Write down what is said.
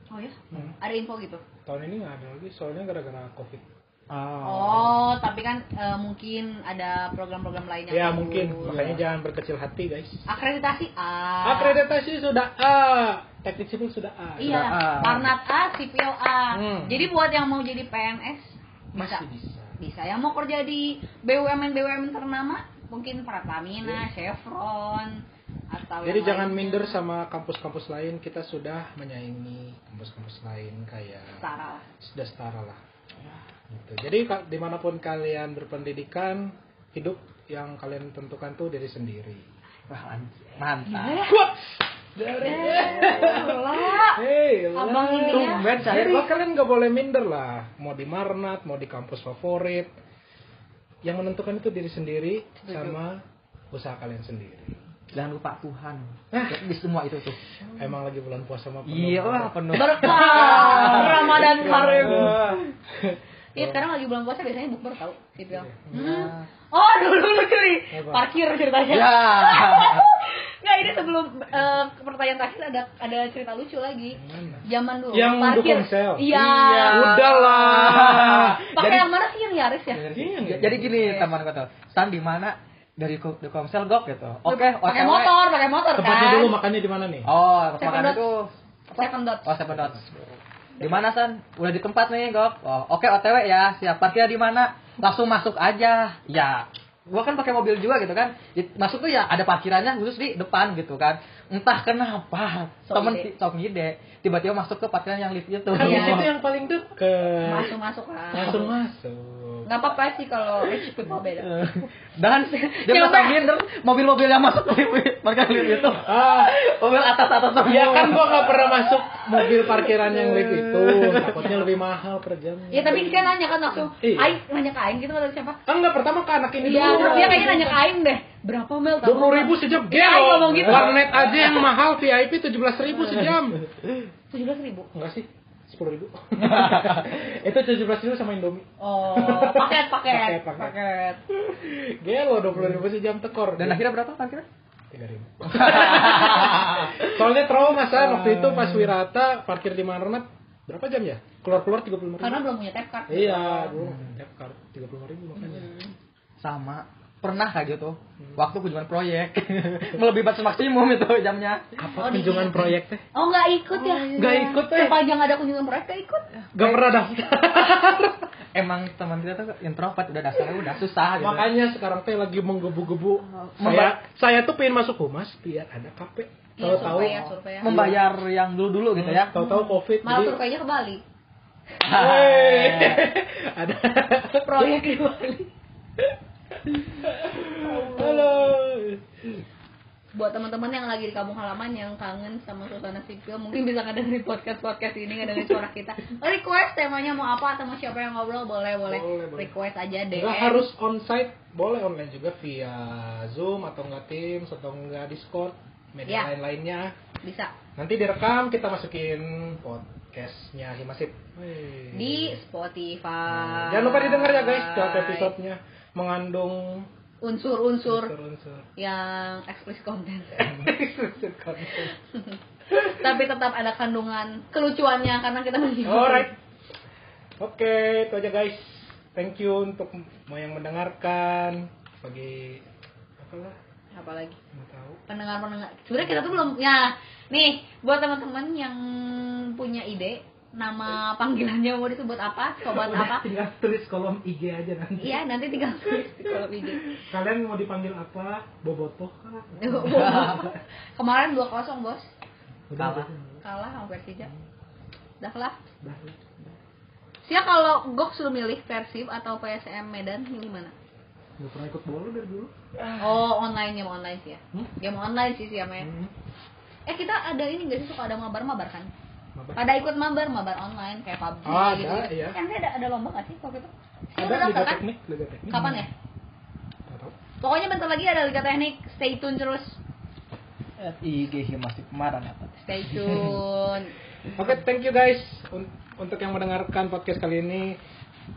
Oh ya, Hmm. ada info gitu. Tahun ini nggak ada lagi, soalnya gara-gara COVID. Oh, tapi kan eh, mungkin ada program-program lain yang Ya baru. mungkin, makanya Iya. jangan berkecil hati guys. Akreditasi A. Akreditasi sudah A, teknik sipil sudah A. Iya, Sudah A. Parnat A, Sipil A. Hmm. Jadi buat yang mau jadi PNS bisa. Masih bisa. Bisa yang mau kerja di BUMN BUMN ternama, mungkin Pertamina, Chevron atau Jadi yang jangan lainnya. minder sama kampus-kampus lain, kita sudah menyaingi kampus-kampus lain kayak setara lah. sudah setara lah. Gitu. Jadi ka- dimanapun kalian berpendidikan, hidup yang kalian tentukan tuh diri sendiri. Wah, anjir. mantap Eh, Lah. Hey, Abang ini ya. tumben cair lo kalian nggak boleh minder lah. Mau di Marnat, mau di kampus favorit. Yang menentukan itu diri sendiri Setuju. sama usaha kalian sendiri. jangan lupa Tuhan di semua itu tuh Emang lagi bulan puasa sama iya wah penuh Berkah Ramadan Karim. Iya sekarang lagi bulan puasa biasanya bukber tau Iya. Sipil. Hmm. Oh dulu lucu nih Apa? parkir ceritanya. ya Nggak ini sebelum eh, pertanyaan terakhir ada ada cerita lucu lagi. Zaman dulu Yang parkir. dukung sel. Iya. Iya. Udahlah. Pakai yang mana sih yang Yaris ya? Iya, jadi gini teman gue tuh, San di mana dari Ko- dari Komsel gok gitu. Oke, pakai OTW. motor, pakai motor tempatnya kan. dulu makannya di mana nih? Oh, Seven makan Dots. itu. Second dot. Oh, Seven Dots. Di mana San? Udah di tempat nih gok. Oh, oke OTW ya. Siap parkir di mana? Langsung masuk aja. Ya, gua kan pakai mobil juga gitu kan Di- masuk tuh ya ada parkirannya khusus di depan gitu kan entah kenapa Sok temen ide. ti- sok ide tiba-tiba masuk ke parkiran yang lift itu Kan di Iya. situ yang paling deket. masuk masuk lah Langsung masuk. nggak apa-apa sih kalau age people beda Eh, dan dia Coba. merasa minder mobil-mobil yang masuk ke lift- parkiran Iya lift Nah, itu Ah, mobil atas atas semua ya kan gua nggak pernah masuk mobil parkiran yang lift itu. Iya. Takutnya lebih mahal per jamnya. ya tapi kita nanya kan langsung Iya. Aing nanya ke Aing gitu atau siapa Kan nggak pertama ke anak ini Iya, dulu. terus dia kayaknya nanya ke Aing deh, berapa mel dua puluh ribu sejam Iya, gelo. ngomong gitu. Warnet aja yang mahal VIP tujuh belas ribu sejam. Tujuh belas ribu. Enggak sih, sepuluh ribu. itu tujuh belas ribu sama Indomie. Oh, paket, paket, Paket, paket. paket. Gelo dua puluh ribu sejam tekor. dan akhirnya berapa parkiran tiga ribu. Soalnya trauma saya waktu itu pas Wirata parkir di Marnet berapa jam ya? Keluar keluar tiga puluh Karena ribu. belum punya tap card. Hmm. Iya, dulu tiga puluh ribu makanya. sama pernah kayak gitu waktu kunjungan proyek melebihi batas maksimum itu jamnya Apa Oh, di- kunjungan proyek teh? Oh, nggak ikut ya? Nggak ikut, eh. Sepanjang ada kunjungan proyek nggak ikut. Gak pernah daftar. emang teman kita tuh introvert udah dasarnya udah susah gitu Ah, Makanya sekarang teh lagi Oh, menggebu-gebu. Memba- Saya saya tuh pengen masuk humas biar ada KP. Iya, Tahu-tahu Iya, survei ya, survei ya. membayar yang dulu dulu gitu ya Tahu-tahu Covid. Malah jadi- surveinya ke Bali. Wey. ada Proyek Iya. di Bali. Halo. Buat teman-teman yang lagi di kampung halaman yang kangen sama suasana sipil, mungkin bisa ngedengerin podcast-podcast ini, ngedengerin suara kita. Request temanya mau apa atau mau siapa yang ngobrol, boleh, boleh. Boleh, boleh. Request aja deh. Enggak harus onsite, boleh online juga via Zoom atau enggak Teams atau enggak Discord, media Ya. lain-lainnya. Bisa. Nanti direkam kita masukin podcastnya Himasip. Wey. Di Spotify. Jangan lupa didengar ya guys, setiap episodenya mengandung Unsur-unsur unsur-unsur. yang eksplisit konten. konten. Tapi tetap ada kandungan kelucuannya karena kita masih Alright. Oke, itu aja guys. Thank you untuk mau yang mendengarkan bagi apalah, Apalagi nggak tahu. pendengar-pendengar. Sebenarnya kita tuh belum ya. Nih, buat teman-teman yang punya ide nama panggilannya mau disebut apa, sobat apa? Tinggal tulis kolom IG aja nanti. Iya, nanti tinggal tulis di kolom ide. Kalian mau dipanggil apa? Bobotoh kah? Kemarin 2-0, Bos. Kalah. Kalah sama Persija. Dah lah. Dah. Sia kalau Gok suruh milih Persib atau PSM Medan, milih mana? Gak pernah ikut bola dari dulu. Oh, online game online sih ya. Hmm? Game online sih sih ya, Maya. Hmm. Eh kita ada ini nggak sih suka ada mabar-mabar kan? Mabar. Ada ikut mabar, mabar online kayak PUBG Ah, ada, gitu. iya. Kan ada ada lomba nggak sih kalau gitu? Ada Sih, udah liga daftar kan? teknik, liga teknik. Kapan ya? Nggak tahu. Pokoknya bentar lagi ada Liga Teknik, stay tune terus. At IG masih kemarin apa Stay tune. Oke, thank you guys Un- untuk yang mendengarkan podcast kali ini.